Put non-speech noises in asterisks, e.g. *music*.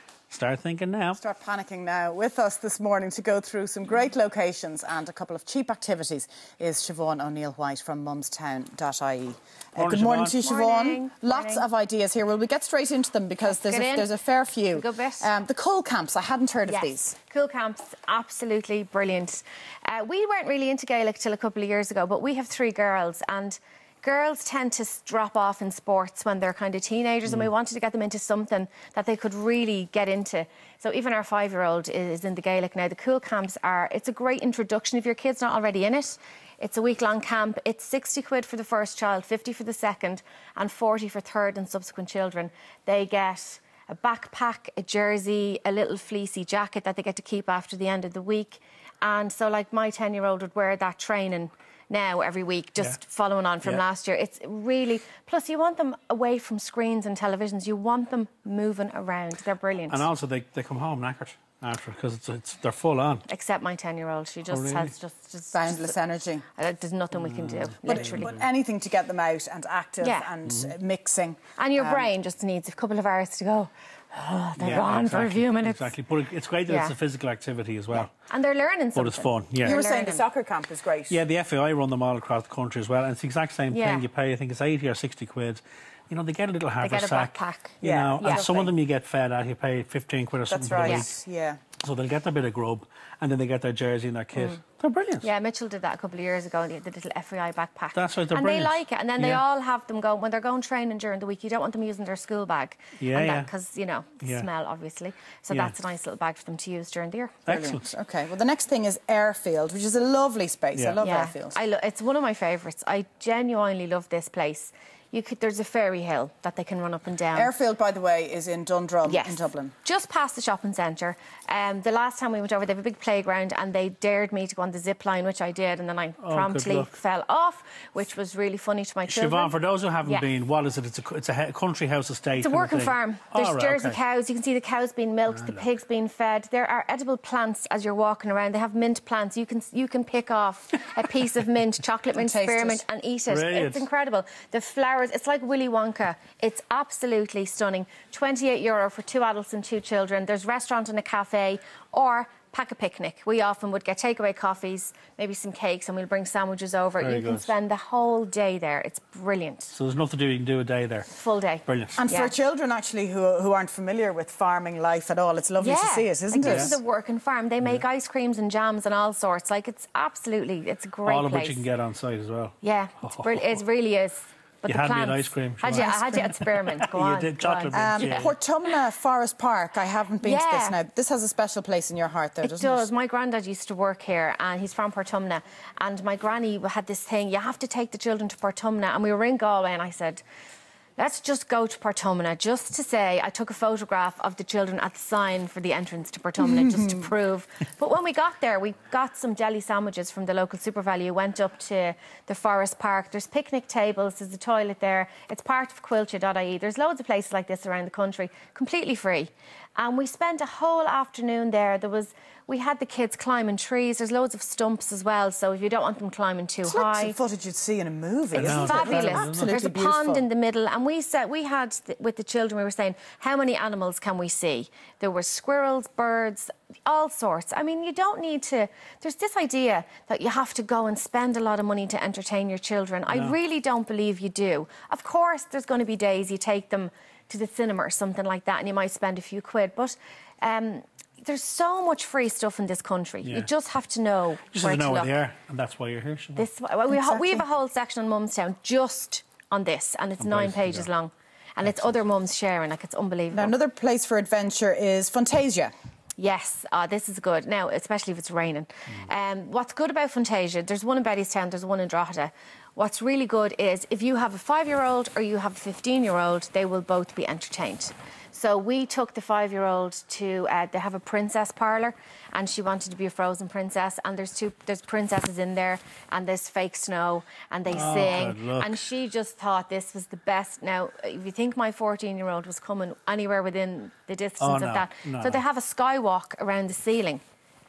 start thinking now. Start panicking now. With us this morning to go through some great locations and a couple of cheap activities is Siobhan O'Neill White from mumstown.ie. Uh, Morning, good morning Siobhan. to you, Siobhan. Morning. Lots Morning. of ideas here. Well, we get straight into them because there's a, in. there's a fair few. Good bit. Um, the coal camps, I hadn't heard of these. Cúl Camps, absolutely brilliant. Uh, we weren't really into Gaelic till a couple of years ago, but we have three girls and. Girls tend to drop off in sports when they're kind of teenagers, and we mm. wanted to get them into something that they could really get into. So even our five-year-old is in the Gaelic now. The Cúl Camps are it's a great introduction if your kid's not already in it. It's a week-long camp. It's 60 quid for the first child, 50 for the second, and 40 for third and subsequent children. They get a backpack, a jersey, a little fleecy jacket that they get to keep after the end of the week. And so, like, my 10 year old would wear that training now every week, just Yeah. following on from Yeah. last year. It's really, plus, you want them away from screens and televisions, you want them moving around. They're brilliant. And also, they, they come home knackered after because it's, it's they're full on. Except my 10 year old, she just really? has just, just Boundless energy. uh, there's nothing we can do, But, literally. but anything to get them out and active Yeah. and Mm-hmm. uh, mixing. and your Um, brain just needs a couple of hours to go. Oh, they're Yeah, gone for a few minutes. Exactly. But it's great that it's a physical activity as well. And they're learning something. But it's fun, yeah. You were They're saying the soccer camp is great. Yeah, the FAI run them all across the country as well, and it's the exact same Yeah. thing. You pay, I think it's 80 or 60 quid. You know, they get a little get a haversack. backpack. You Yeah, know, yeah. and some of them you get fed at, you pay 15 quid or something That's for the right. week. Yeah. So they'll get their bit of grub, and then they get their jersey and their kit. They're brilliant. Mm. Yeah, Mitchell did that a couple of years ago, the, the little FAI backpack. That's right, they're And brilliant. they like it. And then they Yeah. all have them go, when they're going training during the week, you don't want them using their school bag. Yeah, and yeah. Because, you know, the Yeah. smell, obviously. So Yeah. that's a nice little bag for them to use during the year. Excellent. Okay, well, the next thing is Airfield, which is a lovely space. I love yeah, Airfield. I lo- it's one of my favourites. I genuinely love this place. You could, there's a fairy hill that they can run up and down. Airfield, by the way, is in Dundrum Yes. in Dublin. Just past the shopping centre. Um, the last time we went over, they have a big playground and they dared me to go on the zip line, which I did, and then I Oh, promptly fell off, which was really funny to my children. Siobhan, for those who haven't Yeah. been, what is it? It's a, it's a country house estate. It's a working thing. farm. Oh, There's right, Jersey okay. cows. You can see the cows being milked, the pigs being fed. There are edible plants as you're walking around. They have mint plants. You can you can pick off a piece of mint, *laughs* chocolate mint, taste it. spearmint, and eat it. Brilliant. It's incredible. The flowers. It's like Willy Wonka. It's absolutely stunning. 28 euro for two adults and two children. There's restaurant and a cafe, or pack a picnic. We often would get takeaway coffees, maybe some cakes, and we'll bring sandwiches over. Very you can spend the whole day there. It's brilliant. So there's nothing to do. You can do a day there. Full day. Brilliant. And Yeah. for children, actually, who, who aren't familiar with farming life at all, it's lovely to see it, isn't like it? This is a working farm. They make ice creams and jams and all sorts. Like it's absolutely, it's a great All of place. which you can get on site as well. Yeah, *laughs* it's brill- it really is. But You the had me an plants, ice cream, Had you, I Siobhan. had you at Spearmint. Go You on. did go on. chocolate Um, yeah. Portumna Forest Park, I haven't been to this now. This has a special place in your heart, though, It doesn't does. it? My granddad used to work here, and he's from Portumna. And my granny had this thing: you have to take the children to Portumna. And we were in Galway, and I said, "Let's just go to Portumna, just to say." I took a photograph of the children at the sign for the entrance to Portumna, just to *laughs* prove. But when we got there, we got some jelly sandwiches from the local SuperValu. Went up to the Forest Park. There's picnic tables. There's a toilet there. It's part of Coillte.ie. There's loads of places like this around the country, completely free. And we spent a whole afternoon there. There was we had the kids climbing trees. There's loads of stumps as well, so if you don't want them climbing too It's like high. some footage you'd see in a movie, It's isn't know, it? Fabulous. Absolutely There's a beautiful. pond in the middle, and we said we had th- with the children. We were saying, how many animals can we see? There were squirrels, birds, all sorts. I mean, you don't need to. There's this idea that you have to go and spend a lot of money to entertain your children. I really don't believe you do. Of course, there's going to be days you take them to the cinema or something like that, and you might spend a few quid, but. Um, there's so much free stuff in this country. Yeah. You just have to know Just where to know to where look. they are, and that's why you're here. Siobhan. This well, we, ha- we have a whole section on Mumstown just on this, and it's nine pages yeah. long, and it's other mums sharing. Like it's unbelievable. Now, another place for adventure is Funtasia. Yes, uh, this is good. Now, especially if it's raining. Um, what's good about Funtasia, there's one in Bettystown, there's one in Drogheda. What's really good is if you have a five year old or you have a 15 year old, they will both be entertained. So we took the five-year-old to. Uh, they have a princess parlour, and she wanted to be a frozen princess. And there's two. There's princesses in there, and there's fake snow, and they Oh, sing. And she just thought this was the best. Now, if you think my 14-year-old was coming anywhere within the distance Oh, of that, no. so they have a skywalk around the ceiling.